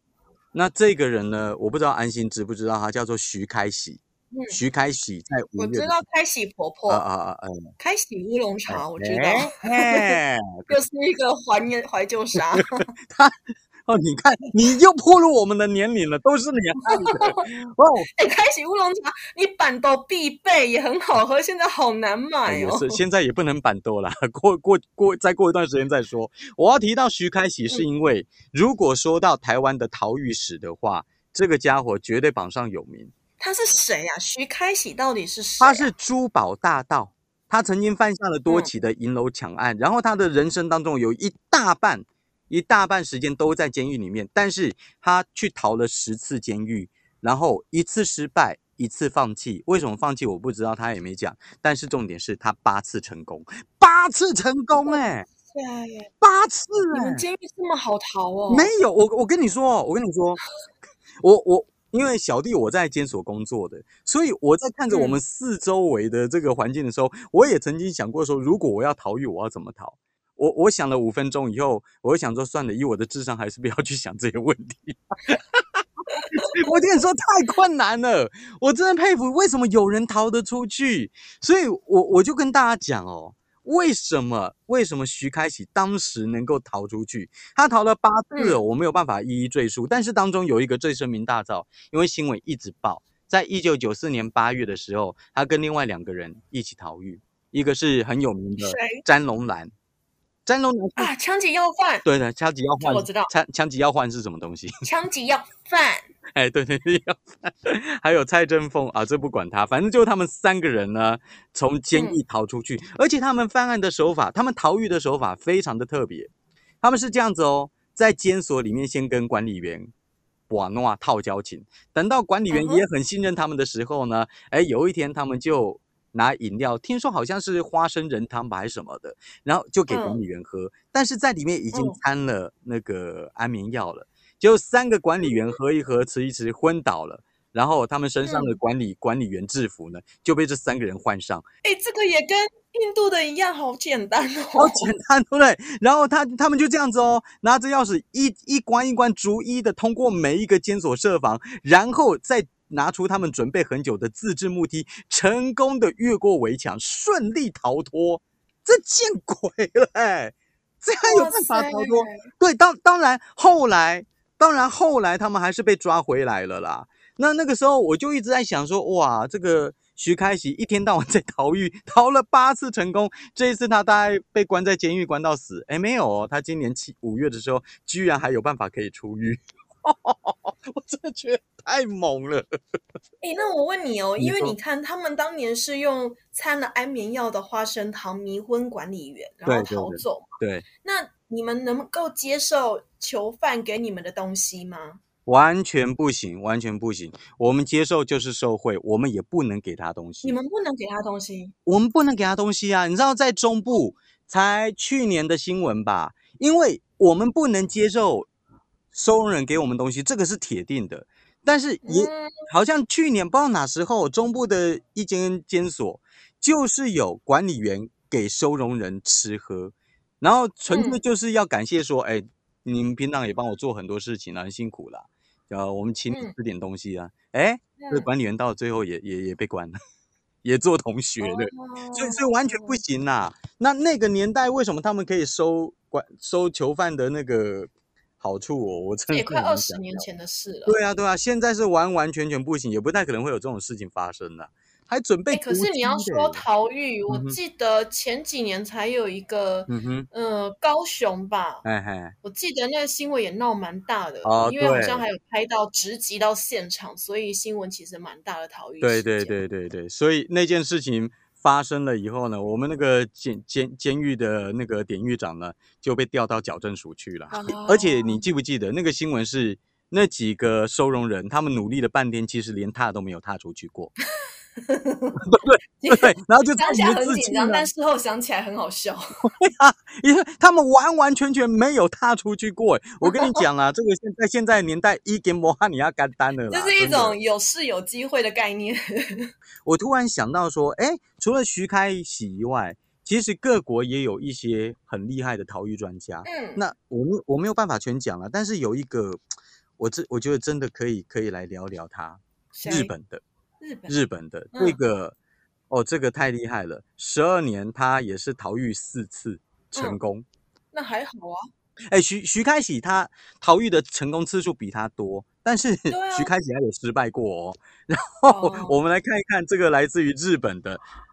那这个人呢，我不知道安心知不知道，他叫做徐开喜。嗯徐开喜在五我知道开喜婆婆，啊啊啊啊！开喜乌龙茶，我知道，哎又是一个怀念怀旧杀。哦，你看，你又暴露我们的年龄了，都是你害的 哦。哎、开喜乌龙茶，你板豆必备，也很好喝，现在好难哎买哦。现在也不能板多了，过过过，再过一段时间再说。我要提到徐开喜，是因为如果说到台湾的陶玉史的话，这个家伙绝对榜上有名。他是谁啊？徐开喜到底是谁、啊？他是珠宝大盗，他曾经犯下了多起的银楼抢案，然后他的人生当中有一大半一大半时间都在监狱里面，但是他去逃了十次监狱，然后一次失败，一次放弃。为什么放弃我不知道，他也没讲。但是重点是他八次成功，八次成功哎、对，八次哎、你们监狱这么好逃哦？没有，我我跟你说哦，我跟你说，我 我因为小弟我在监所工作的，所以我在看着我们四周围的这个环境的时候，我也曾经想过说，如果我要逃狱，我要怎么逃？我我想了五分钟以后，我会想说，算了，以我的智商，还是不要去想这些问题。我跟你说，太困难了，我真的佩服为什么有人逃得出去。所以我我就跟大家讲哦，为什么为什么徐开启当时能够逃出去？他逃了八次、哦，我没有办法一一赘述，但是当中有一个最声名大噪，因为新闻一直报，在一九九四年八月的时候，他跟另外两个人一起逃狱，一个是很有名的詹龙兰，詹龙啊？枪击要犯，对的，枪击要犯，我知道枪枪击要犯是什么东西？枪击要犯。哎，对对对，要犯。还有蔡振凤啊，这不管他，反正就他们三个人呢，从监狱逃出去，而且他们犯案的手法，他们逃狱的手法非常的特别。他们是这样子哦，在监所里面先跟管理员瓦诺套交情，等到管理员也很信任他们的时候呢，哎，有一天他们就拿饮料，听说好像是花生仁汤吧还是什么的，然后就给管理员喝，但是在里面已经嗯掺了那个安眠药了。就三个管理员喝一喝，吃一吃，昏倒了。然后他们身上的嗯管理、管理员制服呢，就被这三个人换上，哎，这个也跟印度的一样，好简单哦好哦。简单，对不对？然后他他们就这样子哦，拿着钥匙一一关一关，逐一的通过每一个监所设防，然后再拿出他们准备很久的自制木梯，成功的越过围墙，顺利逃脱。这见鬼了、哎！这样有办法逃脱？对，当当然后来，当然后来他们还是被抓回来了啦。那那个时候我就一直在想说，哇，这个徐开喜一天到晚在逃狱，逃了八次成功，这一次他大概被关在监狱关到死。哎，没有哦，他今年七五月的时候，居然还有办法可以出狱。我真的觉得太猛了。哎，那我问你哦，因为你看他们当年是用掺了安眠药的花生糖迷昏管理员，然后对对对逃走嘛。对，那你们能够接受囚犯给你们的东西吗？完全不行，完全不行。我们接受就是受贿，我们也不能给他东西。你们不能给他东西。我们不能给他东西啊！你知道，在中部才去年的新闻吧？因为我们不能接受收容人给我们东西，这个是铁定的。但是也、嗯好像去年不知道哪时候，中部的一间监所就是有管理员给收容人吃喝，然后纯粹嗯就是要感谢说，哎、你们平常也帮我做很多事情了，很辛苦了，呃，我们请你嗯吃点东西啊。哎、这管理员到最后也也也被关了，也做同学了。所以所以完全不哦行啦。那那个年代为什么他们可以收管收囚犯的那个好处哦？我真的也快二。十年前的事了。对啊对啊，现在是完完全全不行，也不太可能会有这种事情发生的。还准备哎，可是你要说嘞逃狱，我记得前几年才有一个，嗯哼，呃，高雄吧，哎嘿，我记得那个新闻也闹蛮大的，哦因为好像还有拍到直击到现场，所以新闻其实蛮大的逃狱对对。对对对，所以那件事情发生了以后呢，我们那个监监监狱的那个典狱长呢就被调到矫正署去了。而且你哦记不记得那个新闻是那几个收容人，他们努力了半天，其实连踏都没有踏出去过，对对，然后就当下很紧张，但事后想起来很好笑。因为他们完完全全没有踏出去过。我跟你 讲啊，这个现在现在年代，一点摩哈尼亚干单了啦。这是一种有事有机会的概念。我突然想到说，哎，除了徐开喜以外，其实各国也有一些很厉害的逃狱专家。嗯，那我们我没有办法全讲了，但是有一个，我这我觉得真的可以可以来聊聊他，日本的日本日本的嗯这个，哦，这个太厉害了，十二年他也是逃狱四次成嗯功。那还好啊，哎、徐徐开喜他逃狱的成功次数比他多，但是啊徐开喜他有失败过哦。然后哦我们来看一看这个来自于日本的，